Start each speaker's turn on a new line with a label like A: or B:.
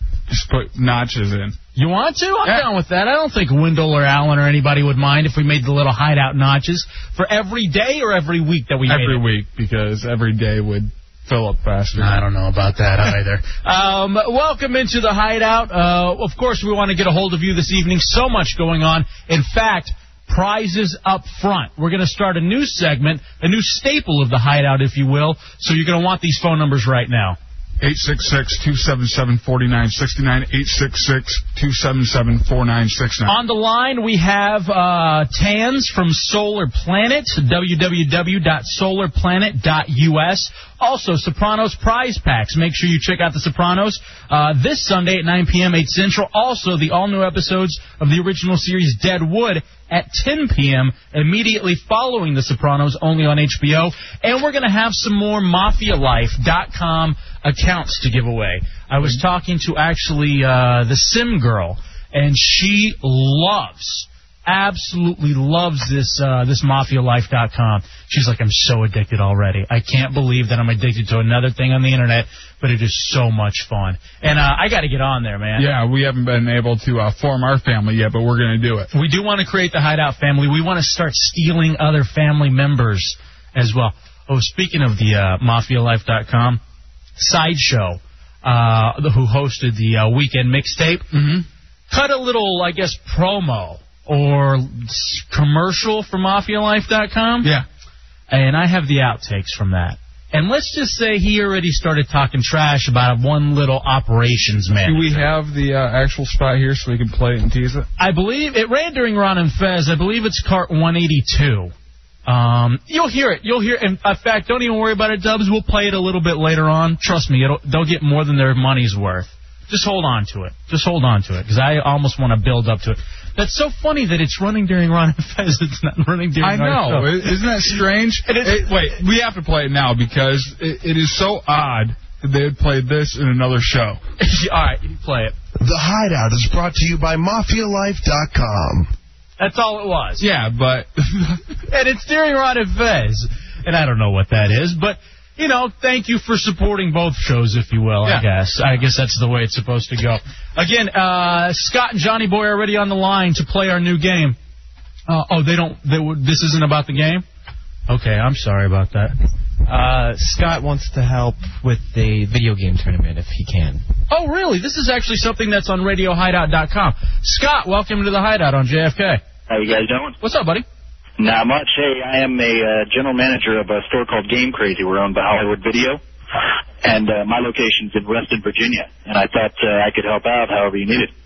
A: Just put notches in.
B: You want to? I'm
A: Yeah.
B: down with that. I don't think Wendell or Allen or anybody would mind if we made the little hideout notches for every day or every week that we
A: every
B: made it.
A: week because every day would fill up faster.
B: I don't know about that either. um, welcome into the hideout. Uh, of course, we want to get a hold of you this evening. So much going on. In fact, prizes up front. We're going to start a new segment, a new staple of the hideout, if you will. So you're going to want these phone numbers right now.
A: 866-277-4969, 866-277-4969.
B: On the line, we have uh, Tans from Solar Planet, www.solarplanet.us. Also, Sopranos prize packs. Make sure you check out The Sopranos uh, this Sunday at 9 p.m., 8 Central. Also, the all new episodes of the original series Dead Wood at 10 p.m., immediately following The Sopranos, only on HBO. And we're going to have some more MafiaLife.com accounts to give away. I was talking to actually uh, the Sim Girl and she loves absolutely loves this uh this mafialife.com she's like i'm so addicted already i can't believe that i'm addicted to another thing on the internet but it is so much fun and uh i got to get on there man
A: Yeah, we haven't been able to uh, form our family yet, but we're going to do it.
B: we do want to create the hideout family we want to start stealing other family members as well oh speaking of the uh mafialife.com sideshow uh the- who hosted the uh, weekend mixtape
A: Mm-hmm.
B: cut a little, I guess, promo or s- commercial for MafiaLife.com.
A: Yeah.
B: And I have the outtakes from that. And let's just say he already started talking trash about one little operations
A: Do
B: man.
A: we have the uh, actual spot here so we can play it and tease it?
B: I believe it ran during Ron and Fez. I believe it's cart 182. Um, you'll hear it. You'll hear. In in fact, don't even worry about it, Dubs. We'll play it a little bit later on. Trust me, it'll, they'll get more than their money's worth. Just hold on to it. Just hold on to it, because I almost want to build up to it. That's so funny that it's running during Ron and Fez. It's not running during.
A: I
B: our
A: know.
B: show.
A: I- Isn't that strange?
B: It is-
A: It- wait, we have to play it now because it, it is so odd that they would play this in another show.
B: All right, you play it.
C: The Hideout is brought to you by MafiaLife.com.
B: That's all it was.
A: Yeah, but
B: and it's during Ron and Fez. And I don't know what that is, but you know, thank you for supporting both shows, if you will. I
A: Yeah.
B: guess. I guess that's the way it's supposed to go. Again, uh, Scott and Johnny Boy are already on the line to play our new game. Uh, oh, they don't. They, would- this isn't about the game. Okay, I'm sorry about that.
D: Uh, Scott wants to help with the video game tournament if he can.
B: Oh, really? This is actually something that's on RadioHideout.com. Scott, welcome to the Hideout on JFK.
E: How you guys doing?
B: What's up, buddy?
E: Not much. Hey, I am a uh, general manager of a store called Game Crazy. We're owned by Hollywood Video, and uh, my location's in Reston, Virginia. And I thought uh, I could help out however you needed.